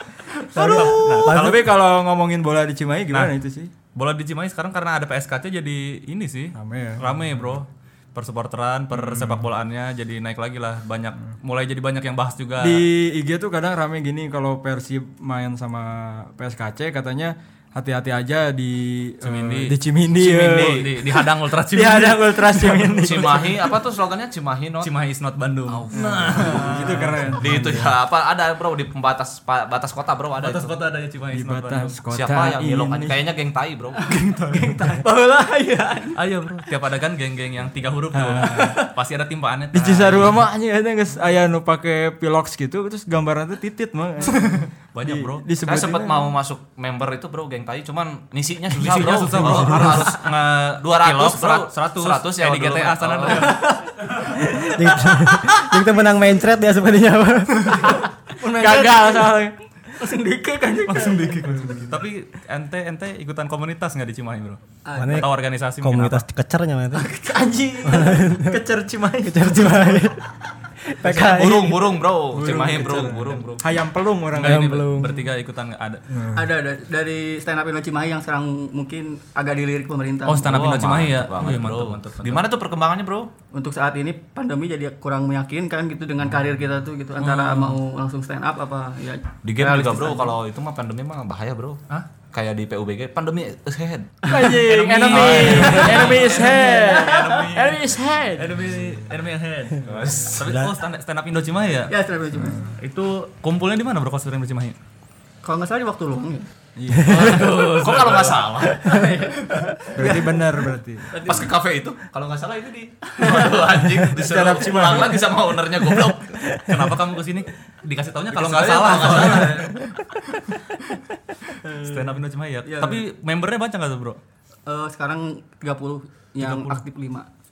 Nah, tapi kalau ngomongin bola di Cimahi gimana itu sih? Bola di Cimahi sekarang karena ada PSKC jadi ini sih. Rame ya. Hmm. Rame, Bro. Persupporteran, per sepak bolaannya jadi naik lagi lah banyak mulai jadi banyak yang bahas juga. di IG tuh kadang rame gini kalau Persib main sama PSKC katanya hati-hati aja di Cimindi. eh, di Cimindi, Cimindi, ya. di, di hadang ultra Di Cimindi. ada Ultra Cimindi. Cimahi apa tuh slogannya Cimahi not Cimahi is not Bandung. itu Nah, gitu keren. di itu ya apa ada bro di pembatas pa- batas kota bro ada Atas itu. kota ya? adanya Cimahi Di is not Bandung. batas kota Iya. siapa yang ini. belok aja kayaknya geng tai bro Oh, iya. Ayo bro, tiap ada kan geng-geng yang tiga huruf tuh. Ah. Pasti ada Nah, timpaannya. Di Cisarua mah anjing ada geus aya nu pake pilox gitu terus gambarnya tuh titit mah. Banyak bro. saya sempet Disebutin. mau masuk member itu bro geng tai cuman ngisinya susah Isinya bro susah bro. Harus nge 200 pilok, bro. 100 100 ya kayak di dulu. GTA sana Oh. ada. Jeung jeung teu menang main thread ya sebenarnya. Gagal soalnya. Langsung dikik. Tapi ente ente ikutan komunitas nggak di Cimahi bro? Mana Atau organisasi mungkin komunitas kecernya mana itu? Anjing. Kecer Cimahi. PKI. burung burung gitu. bro cimahi bro burung bro Hayam pelung orang Enggak ini ber- belum. bertiga ikutan nggak ada. Ada ada- dari stand up Indo Cimahi yang sekarang mungkin agak dilirik pemerintah. Oh, stand up Wah, Indo Cimahi ya. mantep banget, Wih, mantap, bro. mantap. Gimana tuh perkembangannya, Bro? Untuk saat ini pandemi jadi kurang meyakinkan gitu dengan karir kita tuh gitu antara Hmm. mau langsung stand up apa ya Di game juga, Bro. Kalau itu mah pandemi mah bahaya, Bro. Hah? Kayak di PUBG, pandemi Oh, is head. Anjing, enemy. iya. Enemy is head. Enemy is head. Enemy enemy head. Tapi oh, stand, stand up Indo Cimahi ya? ya stand up Indo Cimahi. Itu kumpulnya di mana bro kalau stand up Indo Cimahi? Kalau nggak salah di waktu luang ya. Kok kalau nggak salah? Berarti benar berarti. Pas ke kafe itu, kalau nggak salah itu di Waduh anjing, disuruh ya. pulang lagi sama ownernya goblok. Kenapa kamu ke sini? Dikasih taunya kalau nggak Dikasih taunya salah. kalau nggak stand up Indo Cimahi ya. Tapi membernya banyak nggak tuh bro? Eh, sekarang 30 yang aktif 5.